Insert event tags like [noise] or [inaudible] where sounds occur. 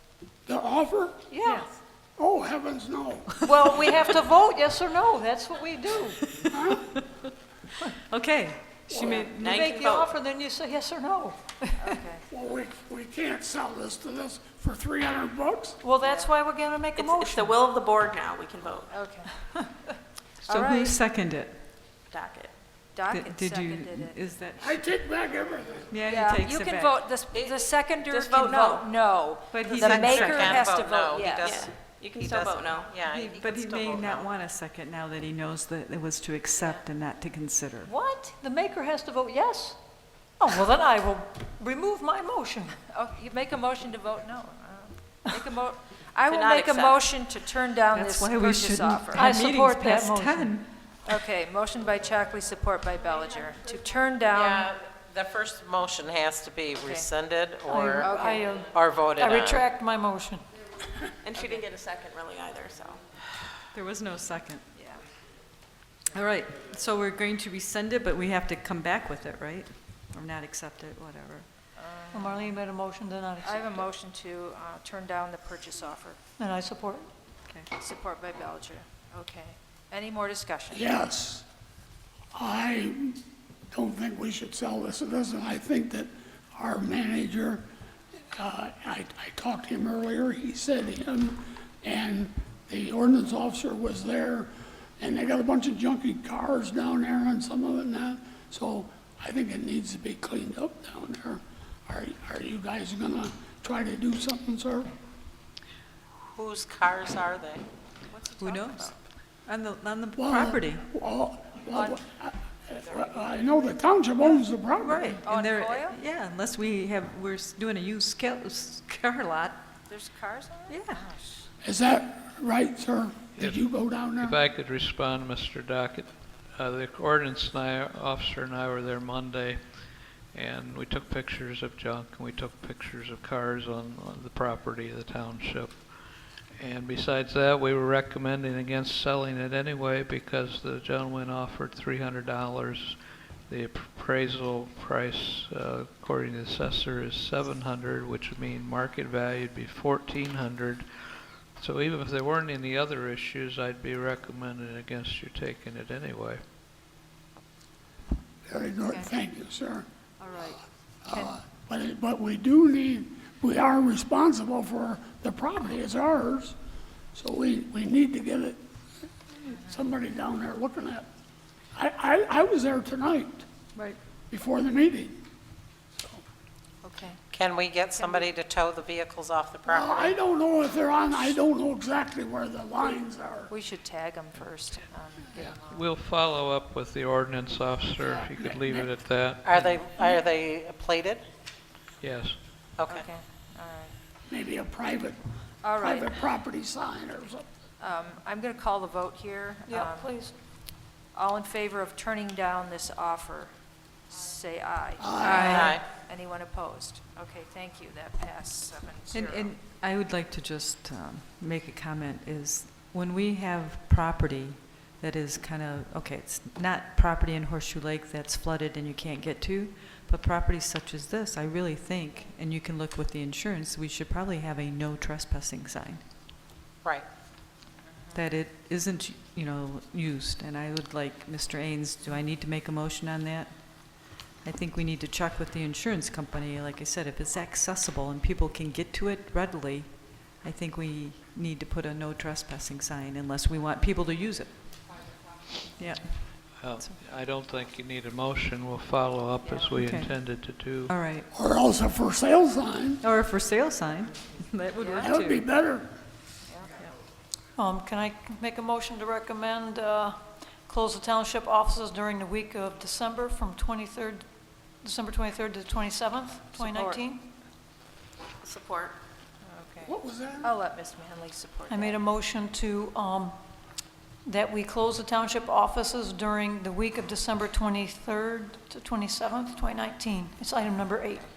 offer? Yeah. Oh, heavens, no. Well, we have to vote yes or no. That's what we do. Okay, she made, You Now you make can the vote. offer, then you say yes or no. Well, we, we can't sell this to this for 300 bucks. Well, that's why we're gonna make a It's, it's the motion. will of the board now, we can vote, Okay. so who Alright. seconded it? docket. Th- Docket Did you? seconded it. Is that, I take back everything. yeah, Yeah, he takes you it can back. vote, this- the seconder Just can vote no. vote no. But he The didn't maker second. has to Can't vote no. vote He yes. doesn't. Yeah, you can He still vote doesn't- no. Yeah. He- can But he still may vote not no. want a second now that he knows that it was to accept and not to consider. What? The maker has to vote yes? Oh, well, then I will remove my motion. Oh, You make a motion to vote no. Uh, Make a mo, I will not make a accept. motion to turn down this That's why we purchase shouldn't offer. I have meetings support that past motion. 10. Okay, motion by Chockley, support by Bellinger, to turn down, Yeah, the first motion has to be rescinded I- or, I, uh, or voted on. I retract my motion. And she didn't get a second really either, so. There was no second. All right, so we're going to rescind it, but we have to come back with it, right? Or not accept it, whatever. Well, Marlene made a motion, then I I accept. have a motion to uh, turn down the purchase offer, Then I support. support by Bellinger. Okay. Any more discussion? Yes. I don't think we should sell this to this, and I think that our manager, uh, I, I talked to him earlier, he said him, and the ordinance officer was there, and they got a bunch of junky cars down there and some of it not, so I think it needs to be cleaned up down there. Are, are you guys gonna try to do something, sir? Whose cars are they? Who knows? On the, on the Well, property, Well, well, I- I I know the township owns the property. right. and On they're- Coyle? Yeah, unless we have, we're s- doing a used ca- s- car lot, There's cars on it? yeah. Is that right, sir? Did you go down If there? I could respond, Mr. Dockett, uh, the ordinance and I, officer and I were there Monday, and we took pictures of junk, and we took pictures of cars on, on the property of the township. And besides that, we were recommending against selling it anyway, because the gentleman offered three hundred dollars. The appraisal price, uh, according to the assessor, is seven hundred, which would mean market value would be fourteen hundred. So even if there weren't any other issues, I'd be recommending against you taking it anyway. Very good, thank you, sir. All right. Uh, But, it- but we do need, we are responsible for, the property It's ours, so we, we need to get it, somebody down there looking at. it. I, I, I was there tonight. Right. Before the meeting. Okay. Can we get somebody to tow the vehicles off the Well, property? I don't know if they're on, I don't know exactly where the lines are. We should tag them first. um, get 'em all. We'll follow up with the ordinance officer, if you could leave it at that. Are they, are they plated? Yes. Okay. Okay, all right. Maybe a private, All right. private property sign or something. Um, I'm going to call the vote here. Yeah, Um, please. All in favor of turning down this offer, say aye. Aye. Anyone opposed? Okay, thank you, that passed seven And, zero. and I would like to just um, make a comment is, when we have property that is kind of, okay, it's not property in Horseshoe Lake that's flooded and you can't get to, but property such as this, I really think, and you can look with the insurance, we should probably have a no trespassing sign, Right. that it isn't, you know, used. And I would like, Mr. Ains, do I need to make a motion on that? I think we need to check with the insurance company. Like I said, if it's accessible and people can get to it readily, I think we need to put a no trespassing sign unless we want people to use it. Yeah, Well, I don't think you need a motion. We'll follow up as we Okay. intended to do. all right. Or else a for sale sign. Or a for sale sign, [laughs] that would work That would be too. better. Um, Can I make a motion to recommend uh, close the township offices during the week of December from 23rd, December 23rd to 27th, 2019? Support. Okay. What was that? I'll let Ms. Manley support I made a that. motion to, um, that we close the township offices during the week of December 23rd to 27th, 2019. It's item number eight.